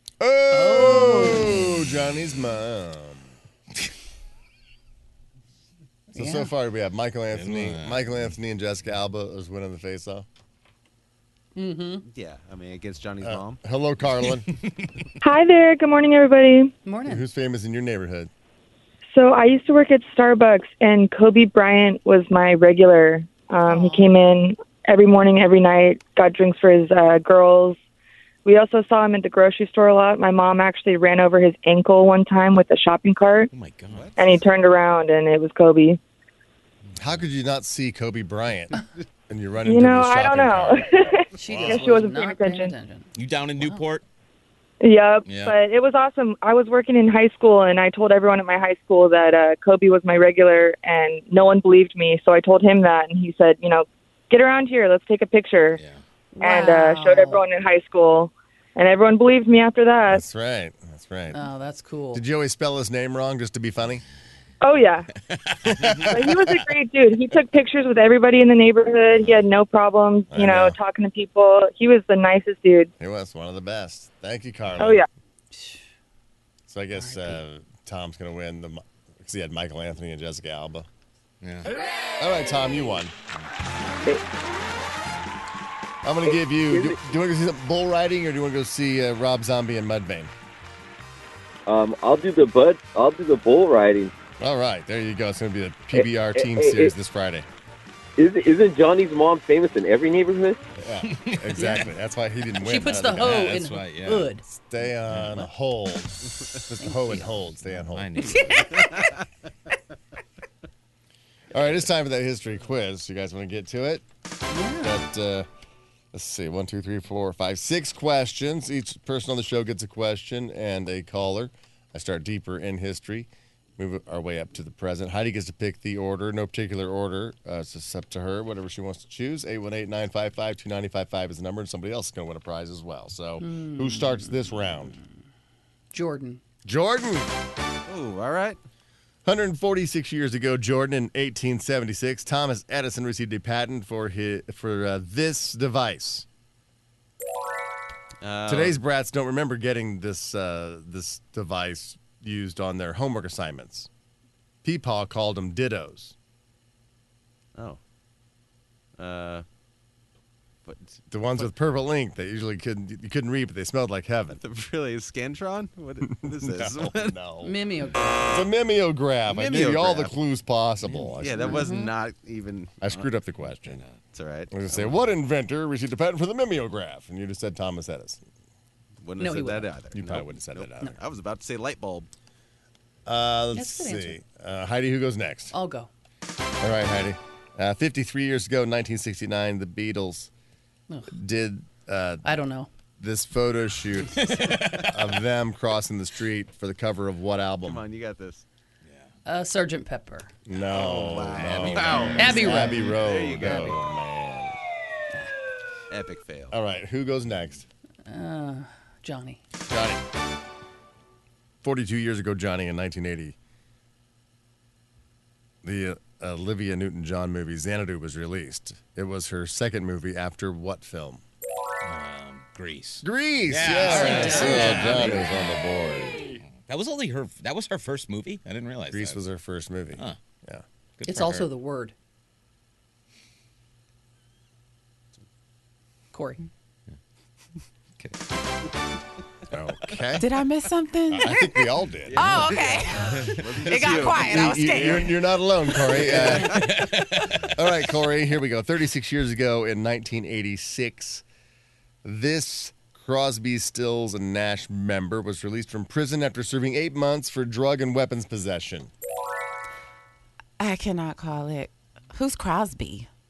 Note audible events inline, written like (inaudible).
Oh, Johnny's mom. So so Yeah. far we have Michael Anthony, Michael Anthony and Jessica Alba is winning the face off. Yeah, I mean against Johnny's Uh. mom. Hello, (laughs) Carlin. Hi there. Good morning, everybody. Morning. Who's famous in your neighborhood? So I used to work at Starbucks, and Kobe Bryant was my regular. Um, he came in every morning, every night, got drinks for his uh, girls. We also saw him at the grocery store a lot. My mom actually ran over his ankle one time with a shopping cart, Oh my god. and he turned around, and it was Kobe. How could you not see (laughs) Kobe Bryant and you're running? You know, I don't know. She guess just she wasn't was not paying paying attention. attention. You down in Newport? Yep. Yeah. But it was awesome. I was working in high school, and I told everyone at my high school that uh, Kobe was my regular, and no one believed me. So I told him that, and he said, you know, get around here. Let's take a picture. Yeah. And uh, showed Wow. everyone in high school, and everyone believed me after that. That's right. That's right. Oh, that's cool. Did you always spell his name wrong just to be funny? (laughs) Oh, yeah. but he was a great dude. He took pictures with everybody in the neighborhood. He had no problems, I you know, know. talking to people. He was the nicest dude. He was one of the best. Thank you, Carlin. Oh, yeah. So I guess uh, Tom's gonna win the because he had Michael Anthony and Jessica Alba. Yeah. All right, Tom, you won. I'm going to give you. Do, do you want to go see some bull riding, or do you want to go see uh, Rob Zombie and Mudvayne? Um, I'll do the bud. I'll do the bull riding. All right, there you go. It's going to be the PBR Eh, eh, Team eh, Series (laughs) eh. this Friday. Is, isn't Johnny's mom famous in every neighborhood? Yeah, exactly. That's why he didn't win. She puts the hoe hoe in hood. Stay on hold. Just the hoe and hold. Stay on hold. (laughs) All right, it's time for that history quiz. You guys want to get to it? Got, uh, let's see, one, two, three, four, five, six questions. Each person on the show gets a question and a caller. I start deeper in history, move our way up to the present. Heidi gets to pick the order, no particular order. Uh, it's just up to her, whatever she wants to choose. 818 955 2955 is the number, and somebody else is going to win a prize as well. So, who starts this round? Jordan. Jordan. Oh, all right. 146 years ago, Jordan in 1876, Thomas Edison received a patent for his, for uh, this device. Uh, Today's brats don't remember getting this uh, this device used on their homework assignments. Peepaw called them dittos. Oh. Uh, but The ones with purple ink that usually couldn't you couldn't read, but they smelled like heaven. really, is Scantron? What, (laughs) what is this? (laughs) No, no. Mimeograph. It's a mimeograph. I gave you all the Mimeograph. clues possible. I yeah, that screwed- was not even. uh, I screwed up the question. It's all right. I was gonna say, what inventor received a patent for the mimeograph? And you just said Thomas Edison. Wouldn't No, have he said that wouldn't. either. You probably wouldn't have said that either. I was about to say light bulb. Uh, let's That's a good answer. Oh. see. Uh, Heidi, who goes next? I'll go. All right, Heidi. Uh, 53 years ago, 1969, the Beatles Ugh. did uh, I don't know. this photo shoot of them crossing the street for the cover of what album? Come on, you got this. Uh, Sergeant Pepper. No. no. Abbey Road. Abbey Road. There you go. Oh, man. Epic (laughs) fail. All right, who goes next? Uh, Johnny. Johnny. 42 years ago, Johnny, in 1980, the uh, Olivia Newton John movie Xanadu was released. It was her second movie after what film? Um, Greece. Grease. Yeah, I Yeah, right. see So that. Johnny was on the board. That was only her. That was her first movie. I didn't realize. Grease that. was her first movie. Huh. Yeah. Good it's for also her. the word. Corey. (laughs) Okay. Did I miss (laughs) something? I think we all did. Oh, okay. it got quiet. I was You- you- scared. You're, you're not alone, Corey. Uh, all right, Corey, here we go. 36 years ago in 1986, this Crosby, Stills, and Nash member was released from prison after serving eight months for drug and weapons possession. I cannot call it. Who's Crosby?